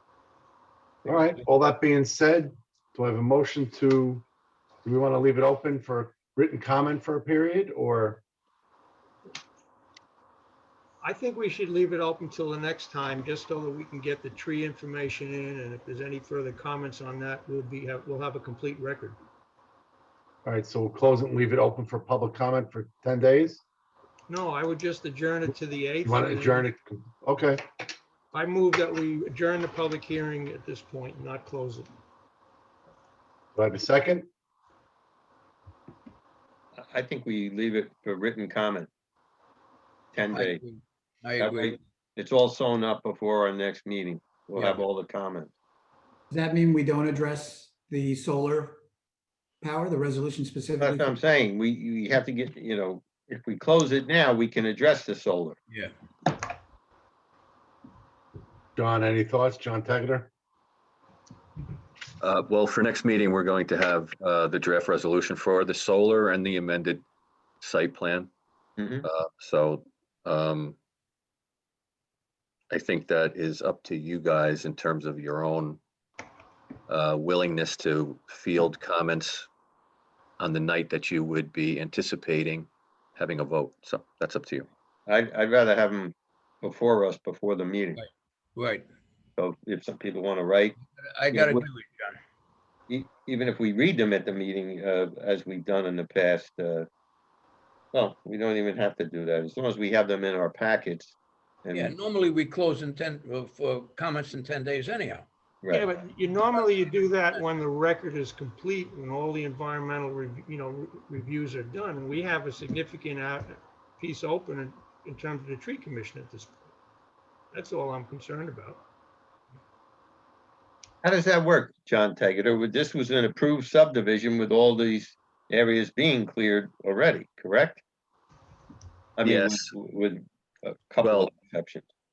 All right, all that being said, do I have a motion to, do we want to leave it open for written comment for a period or? I think we should leave it open till the next time, just so that we can get the tree information in, and if there's any further comments on that, we'll be, have- we'll have a complete record. All right, so we'll close it and leave it open for public comment for 10 days? No, I would just adjourn it to the 8th. You want to and then adjourn it? Okay, I move that we adjourn the public hearing at this point, not close it. do I have a second? I- I think we leave it for written comment. Ten I days. agree. I That agree. way, It's all sewn up before our next meeting. We'll have all the comments. Does that mean we don't address the solar power, the resolution specifically? That's what I'm saying. We, you have to get, you know, if we close it now, we can address the solar. Yeah. John, any thoughts? John Tegeter? uh, well, for next meeting, we're going to have, uh, the draft resolution for the solar and the amended site plan. Mhm. Uh, So um, I think that is up to you guys in terms of your own uh, willingness to field comments on the night that you would be anticipating having a vote. So that's up to you. I'd, I'd rather have them before us, before the meeting. Right. Right. So if some people want to write, I Yeah, gotta do what- it, John. e- even if we read them at the meeting, uh, as we've done in the past, uh, well, we don't even have to do that. As long as we have them in our packets. and- Yeah, normally we close in ten, uh, for comments in ten days anyhow. Yeah, Right, but you normally you do that when the record is complete, when all the environmental, rev- you know, re- reviews are done. And we have a significant out, piece open in, in terms of the tree commission at this point. That's all I'm concerned about. how does that work, John Taggett? Would- This was an approved subdivision with all these areas being cleared already, correct? I mean, Yes. with- With a couple Well, of exceptions.